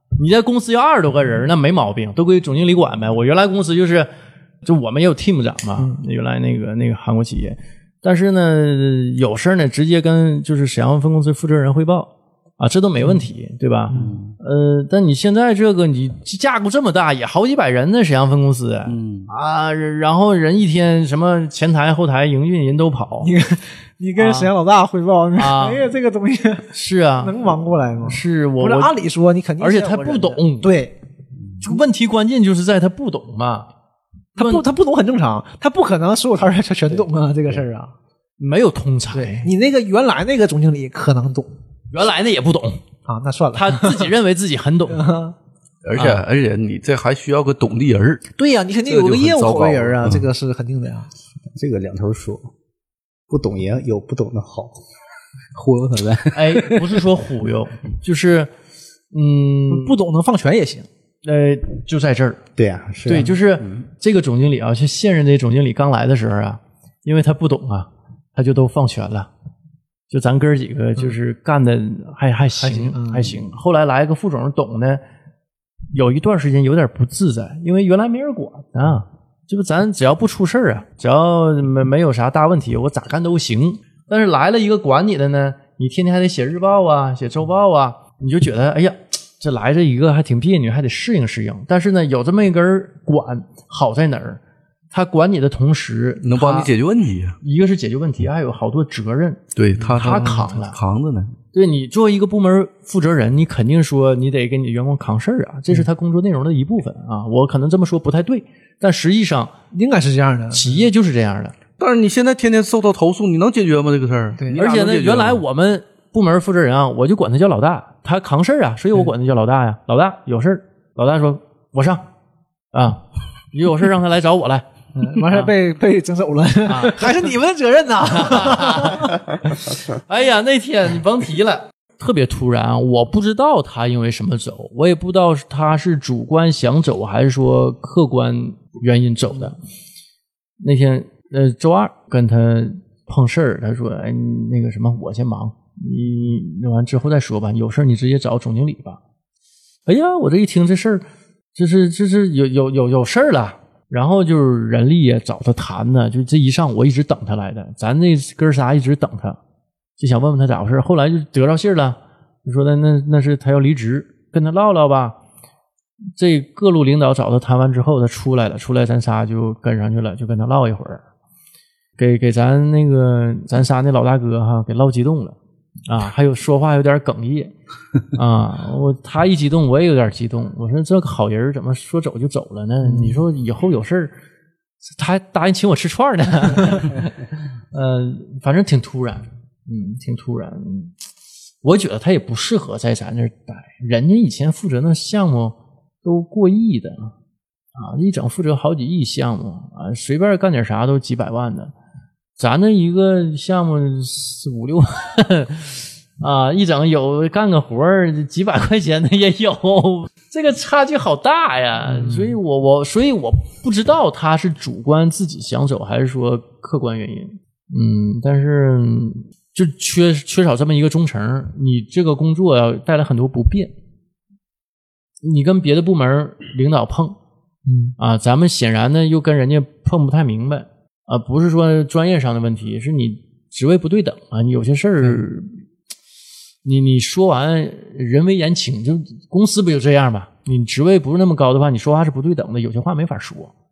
你在公司要二十多个人，那没毛病，都归总经理管呗。我原来公司就是，就我们也有 team 长嗯嘛，原来那个那个韩国企业，但是呢，有事儿呢直接跟就是沈阳分公司负责人汇报啊，这都没问题，嗯对吧？呃，但你现在这个你架构这么大，也好几百人呢，沈阳分公司，嗯，啊，然后人一天什么前台、后台、营运人都跑，你跟沈阳老大汇报，啊哎呀，这个东西是啊，能忙过来吗？是我不是，我按理说你肯定而是且有他人的，不懂，对问题关键就是在他不懂嘛，他不他不懂很正常，他不可能所有摊儿他全懂啊，这个事儿啊。没有通才，你那个原来那个总经理可能懂原来呢也不懂，啊，那算了。他自己认为自己很懂。 而且啊而且你这还需要个懂的人儿，对呀、你肯定这有就个很业务糟口糕味人啊，了这个是肯定的呀。这个两头说，不懂也有不懂的 好。忽悠他呗。哎，不是说忽悠，就是嗯，不懂能放权也行，呃，就在这儿，对呀、是啊、对，就是这个总经理啊，就现任这总经理刚来的时候啊，因为他不懂啊，他就都放权了。就咱哥儿几个就是干的还、嗯还行嗯还行，后来来个副总懂呢，有一段时间有点不自在，因为原来没人管啊，这不咱只要不出事儿啊，只要没没有啥大问题，我咋干都行。但是来了一个管你的呢，你天天还得写日报啊，写周报啊，你就觉得哎呀，这来这一个还挺别扭，还得适应适应。但是呢，有这么一根儿管，好在哪儿？他管你的同时，能帮你他解决问题。一个是解决问题，还有好多责任。对他他扛扛了扛着呢，对你作为一个部门负责人，你肯定说你得给你的员工扛事儿啊，这嗯是他工作内容的一部分啊。我可能这么说不太对，但实际上应该是这样的。企业就是这样的。但是你现在天天受到投诉，你能解决吗？这个事儿，对你俩而且呢，能解决原来吗我们部门负责人啊，我就管他叫老大，他嗯扛事儿啊，所以我管他叫老大呀。老大有事儿，老大说我上啊，有事让他来找我来。嗯完事儿被被整走了， 还是你们的责任呐。 哎呀，那天你甭提了，特别突然，我不知道他因为什么走，我也不知道他是主观想走还是说客观原因走的。那天呃，周二跟他碰事儿，他说：“哎，那个什么，我先忙，你那完之后再说吧，有事儿你直接找总经理吧。”哎呀，我这一听这事儿，这是这是有有有有事儿了。然后就是人力也找他谈呢，就这一上午我一直等他来的，咱那哥仨一直等他，就想问问他咋回事。后来就得着信儿了，就说那那那是他要离职，跟他唠唠吧。这各路领导找他谈完之后，他出来了，出来咱仨就跟上去了，就跟他唠一会儿，给给咱那个咱仨那老大哥哈给唠激动了啊，还有说话有点哽咽啊，我他一激动我也有点激动，我说这个好人儿怎么说走就走了呢？你说以后有事儿，他还答应请我吃串儿呢，呃，反正挺突然，嗯，挺突然，嗯我觉得他也不适合在咱这儿待，人家以前负责那项目都过亿的啊，一整负责好几亿项目啊，随便干点啥都几百万的，咱那一个项目是五六万啊，一整有干个活儿几百块钱的也有，这个差距好大呀！所以我我所以我不知道他是主观自己想走，还是说客观原因。嗯，但是嗯就缺缺少这么一个忠诚，你这个工作要带来很多不便。你跟别的部门儿领导碰，嗯啊，咱们显然呢又跟人家碰不太明白啊，不是说专业上的问题，是你职位不对等啊，你有些事嗯儿，你你说完人微言轻，就公司不就这样吗？你职位不是那么高的话，你说话是不对等的，有些话没法说。